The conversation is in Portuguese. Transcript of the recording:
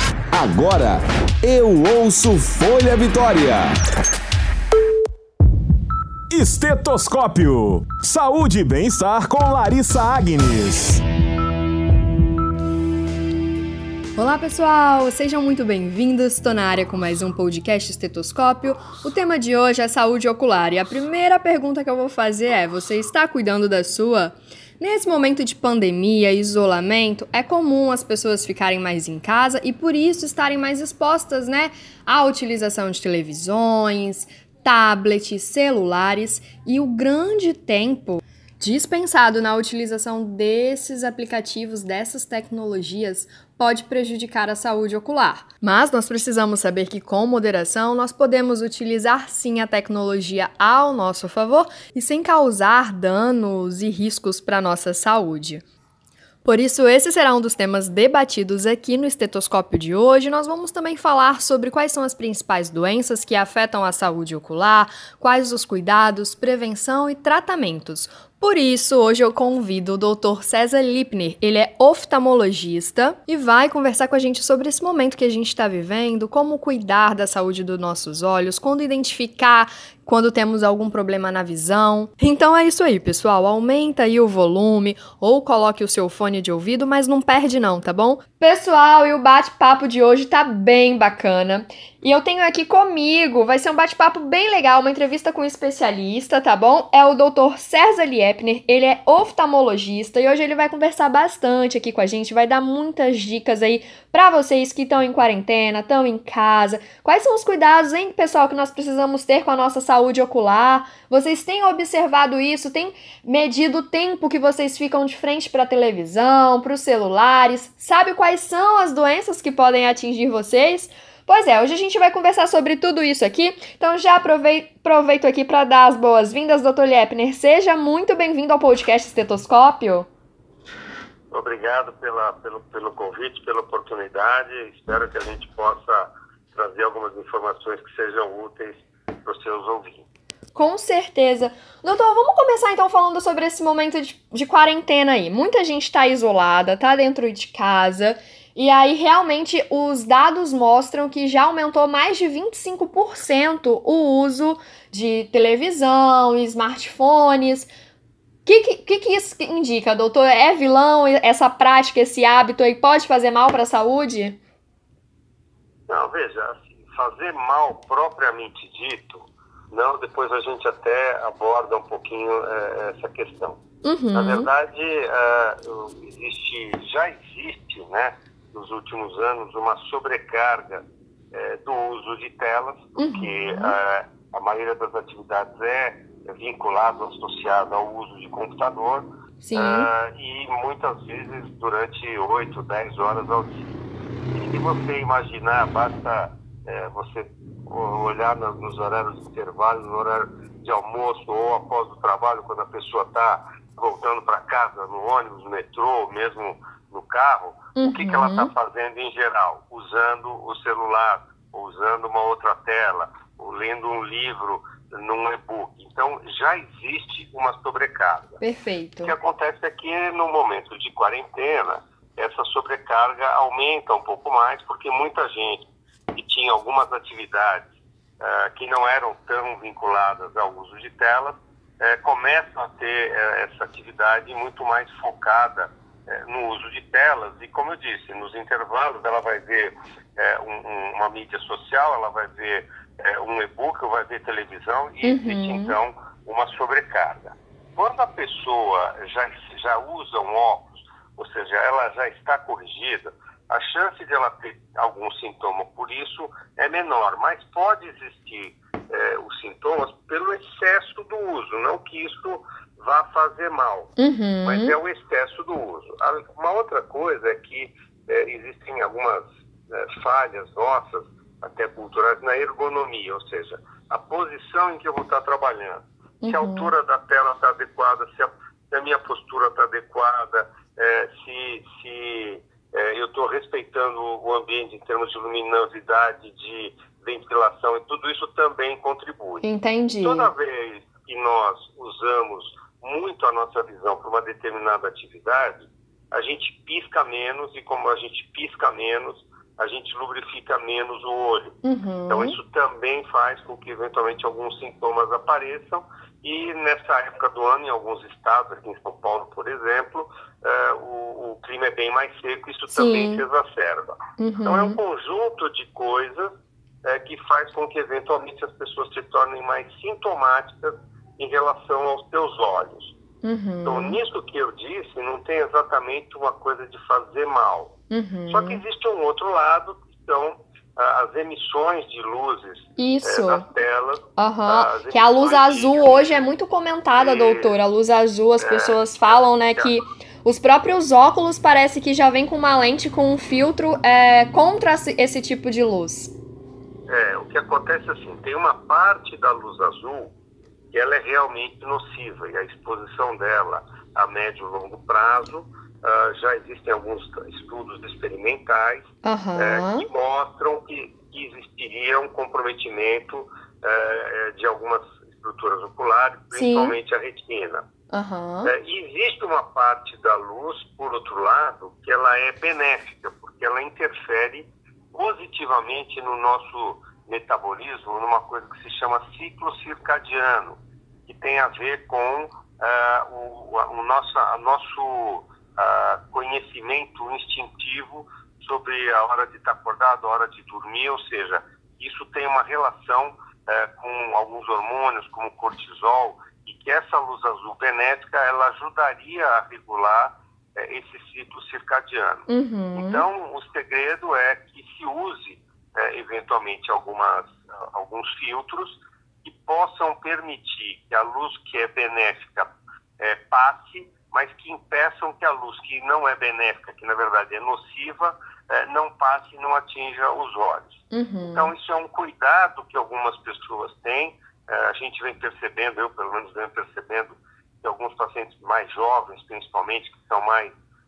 Agora eu ouço Folha Vitória. Estetoscópio. Saúde e bem-estar com Larissa Agnes. Olá pessoal, sejam muito bem-vindos. Estou na área com mais um podcast Estetoscópio. O tema de hoje é saúde ocular e a primeira pergunta que eu vou fazer é: você está cuidando da sua? Nesse momento de pandemia e isolamento, é comum as pessoas ficarem mais em casa e por isso estarem mais expostas, né, à utilização de televisões, tablets, celulares e o grande tempo dispensado na utilização desses aplicativos, dessas tecnologias, pode prejudicar a saúde ocular. Mas nós precisamos saber que, com moderação, nós podemos utilizar sim a tecnologia ao nosso favor e sem causar danos e riscos para nossa saúde. Por isso, esse será um dos temas debatidos aqui no estetoscópio de hoje. Nós vamos também falar sobre quais são as principais doenças que afetam a saúde ocular, quais os cuidados, prevenção e tratamentos. Por isso, hoje eu convido o Dr. César Lipner. Ele é oftalmologista e vai conversar com a gente sobre esse momento que a gente está vivendo, como cuidar da saúde dos nossos olhos, quando identificar quando temos algum problema na visão. Então é isso aí, pessoal. Aumenta aí o volume ou coloque o seu fone de ouvido, mas não perde não, tá bom? Pessoal, e o bate-papo de hoje tá bem bacana. E eu tenho aqui comigo, vai ser um bate-papo bem legal, uma entrevista com um especialista, tá bom? É o Dr. César Liepner, ele é oftalmologista e hoje ele vai conversar bastante aqui com a gente, vai dar muitas dicas aí para vocês que estão em quarentena, estão em casa. Quais são os cuidados, hein, pessoal, que nós precisamos ter com a nossa saúde ocular? Vocês têm observado isso? Têm medido o tempo que vocês ficam de frente para a televisão, para os celulares? Sabe quais são as doenças que podem atingir vocês? Pois é, hoje a gente vai conversar sobre tudo isso aqui, então já aproveito aqui para dar as boas-vindas, Dr. Liepner. Seja muito bem-vindo ao podcast Estetoscópio. Obrigado pela, pelo, pelo convite, pela oportunidade. Espero que a gente possa trazer algumas informações que sejam úteis para os seus ouvintes. Com certeza. Doutor, vamos começar então falando sobre esse momento de, de quarentena aí. Muita gente está isolada, está dentro de casa. E aí, realmente, os dados mostram que já aumentou mais de 25% o uso de televisão, smartphones. O que, que, que isso indica, doutor? É vilão essa prática, esse hábito aí pode fazer mal para a saúde? Não, veja, assim, fazer mal propriamente dito, não, depois a gente até aborda um pouquinho é, essa questão. Uhum. Na verdade, é, existe, já existe, né? Nos últimos anos uma sobrecarga é, do uso de telas, porque uhum. a, a maioria das atividades é vinculada, associada ao uso de computador, uh, e muitas vezes durante 8, 10 horas ao dia. E se você imaginar, basta é, você olhar nos horários de intervalo, no horário de almoço ou após o trabalho, quando a pessoa está voltando para casa, no ônibus, no metrô, mesmo no carro, uhum. o que, que ela está uhum. fazendo em geral? Usando o celular, usando uma outra tela, ou lendo um livro num e-book. Então, já existe uma sobrecarga. Perfeito. O que acontece é que no momento de quarentena, essa sobrecarga aumenta um pouco mais, porque muita gente que tinha algumas atividades uh, que não eram tão vinculadas ao uso de telas, uh, começam a ter uh, essa atividade muito mais focada no uso de telas e, como eu disse, nos intervalos ela vai ver é, um, um, uma mídia social, ela vai ver é, um e-book, vai ver televisão e uhum. existe então uma sobrecarga. Quando a pessoa já, já usa um óculos, ou seja, ela já está corrigida, a chance de ela ter algum sintoma por isso é menor, mas pode existir é, os sintomas pelo excesso do uso, não que isso vá fazer mal, uhum. mas é o excesso do uso. Uma outra coisa é que é, existem algumas é, falhas nossas, até culturais, na ergonomia, ou seja, a posição em que eu vou estar trabalhando, uhum. se a uhum. altura da tela está adequada, se a, se a, minha postura está adequada, é, se, se é, eu estou respeitando o ambiente em termos de luminosidade, de ventilação, e tudo isso também contribui. Entendi. Toda vez que nós usamos muito a nossa visão para uma determinada atividade, a gente pisca menos e como a gente pisca menos, a gente lubrifica menos o olho. Uhum. Então isso também faz com que eventualmente alguns sintomas apareçam e nessa época do ano, em alguns estados, aqui em São Paulo, por exemplo, uh, o, o, clima é bem mais seco, isso Sim. também se exacerba. Uhum. Então é um conjunto de coisas uh, que faz com que eventualmente as pessoas se tornem mais sintomáticas em relação aos seus olhos. Uhum. Então, nisso que eu disse, não tem exatamente uma coisa de fazer mal. Uhum. Só que existe um outro lado, que são ah, as emissões de luzes Isso. É, telas. Uhum. Que a luz azul de... hoje é muito comentada, e... doutor. A luz azul, as é. pessoas falam, né, que os próprios óculos parece que já vem com uma lente com um filtro é, contra esse tipo de luz. É, o que acontece é assim, tem uma parte da luz azul que ela é realmente nociva e a exposição dela a médio e longo prazo uh, já existem alguns estudos experimentais uhum. uh, que mostram que, que, existiria um comprometimento uh, de algumas estruturas oculares, principalmente Sim. a retina. Uhum. existe uma parte da luz, por outro lado, que ela é benéfica, porque ela interfere positivamente no nosso metabolismo numa coisa que se chama ciclo circadiano, que tem a ver com uh, o, o nosso, a nosso uh, conhecimento instintivo sobre a hora de estar acordado, a hora de dormir, ou seja, isso tem uma relação uh, com alguns hormônios, como cortisol, e que essa luz azul benéfica ela ajudaria a regular esse ciclo circadiano. Uhum. Então, o segredo é que se use eventualmente algumas, alguns filtros que possam permitir que a luz que é benéfica é, passe, mas que impeçam que a luz que não é benéfica, que na verdade é nociva, é, não passe e não atinja os olhos. Uhum. Então, isso é um cuidado que algumas pessoas têm. É, a gente vem percebendo, eu pelo menos venho percebendo, que alguns pacientes mais jovens, principalmente, que são mais,